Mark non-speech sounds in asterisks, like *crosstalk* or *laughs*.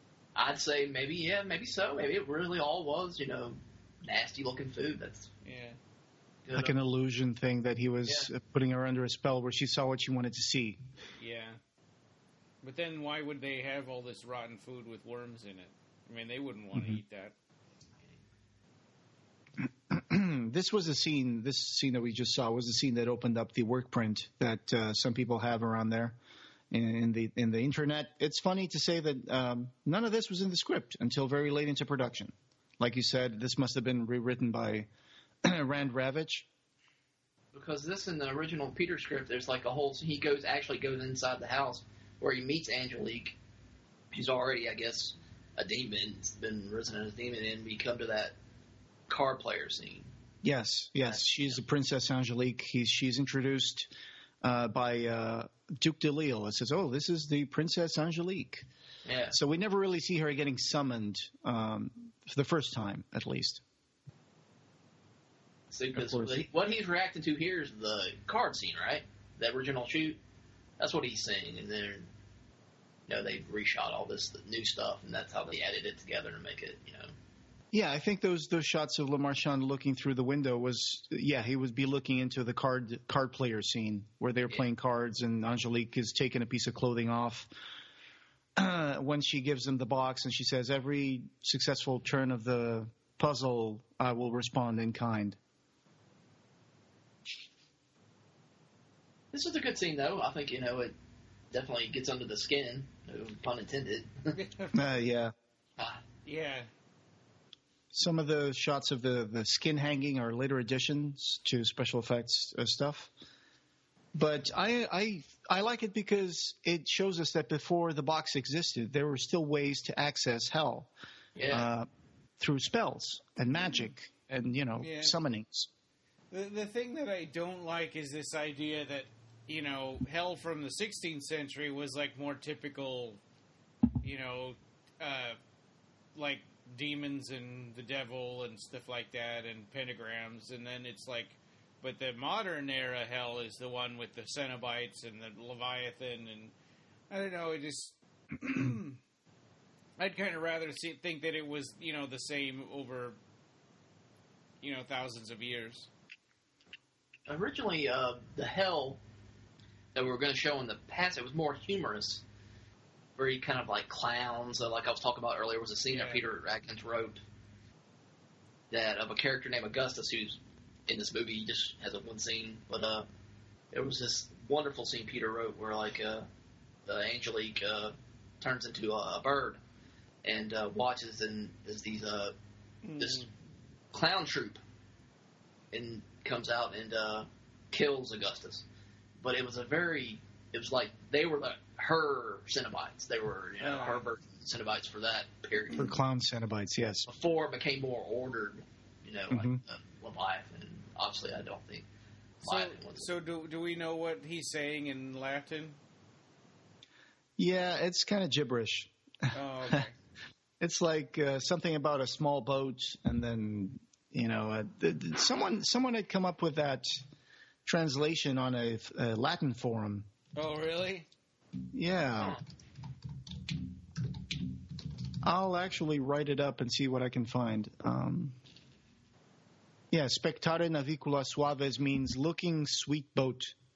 I'd say maybe, yeah, maybe so. Maybe it really all was, you know, nasty looking food. That's Yeah. good. Like an illusion thing that he was uh, putting her under a spell where she saw what she wanted to see. Yeah. But then why would they have all this rotten food with worms in it? I mean, they wouldn't want to Mhm. eat that. This was a scene. This scene that we just saw was the scene that opened up the work print that uh, some people have around there in, in the in the internet. It's funny to say that um, none of this was in the script until very late into production. Like you said, this must have been rewritten by *clears throat* Rand Ravich. because this in the original Peter script, there's like a whole. He goes actually goes inside the house where he meets Angelique. She's already, I guess, a demon, it's been risen as a demon, and we come to that card player scene. Yes, yes, she's the Princess Angelique. He's, she's introduced uh, by uh, Duke DeLille. It says, "Oh, this is the Princess Angelique." Yeah, So we never really see her getting summoned um, for the first time, at least. See, because what he's reacting to here is the card scene, right? The original shoot. That's what he's seeing, and then you know they've reshot all this new stuff, and that's how they added it together to make it, you know. Yeah, I think those those shots of Le Marchand looking through the window was yeah he would be looking into the card card player scene where they're Yeah. playing cards and Angelique is taking a piece of clothing off. *clears throat* when she gives him the box and she says every successful turn of the puzzle I will respond in kind. This is a good scene, though. I think you know it definitely gets under the skin, no pun intended. *laughs* Uh, yeah. yeah. Some of the shots of the, the skin hanging are later additions to special effects uh, stuff. But I, I I like it because it shows us that before the box existed, there were still ways to access hell yeah, uh, through spells and magic and you know Yeah. summonings. The the thing that I don't like is this idea that you know hell from the 16th century was like more typical, you know, uh, like demons and the devil and stuff like that and pentagrams, and then it's like, but the modern era hell is the one with the Cenobites and the Leviathan, and I don't know, it just. *clears throat* I'd kind of rather see, think that it was, you know, the same over, you know, thousands of years. originally uh, the hell that we were going to show in the past it was more humorous very kind of like clowns. Uh, like i was talking about earlier was a scene that peter atkins wrote that of a character named augustus who's in this movie he just has a one scene. But uh it was this wonderful scene peter wrote where like uh the angelique uh turns into a, a bird and uh watches and as these uh this clown troupe and comes out and uh, kills Augustus. But it was a very, it was like they were the her Cenobites. They were you know, Oh. her version of Cenobites for that period For clown Cenobites, yes. before it became more ordered. You know, like Mhm. uh, Leviathan. Obviously, I don't think So, so do do we know what he's saying in Latin? Yeah, it's kind of gibberish. Oh, okay. *laughs* It's like uh, something about a small boat, and then you know, uh, th- th- someone someone had come up with that translation on a, a Latin forum. oh, really? Yeah, I'll actually write it up and see what I can find. Um, yeah, spectare navicula suaves means looking sweet boat.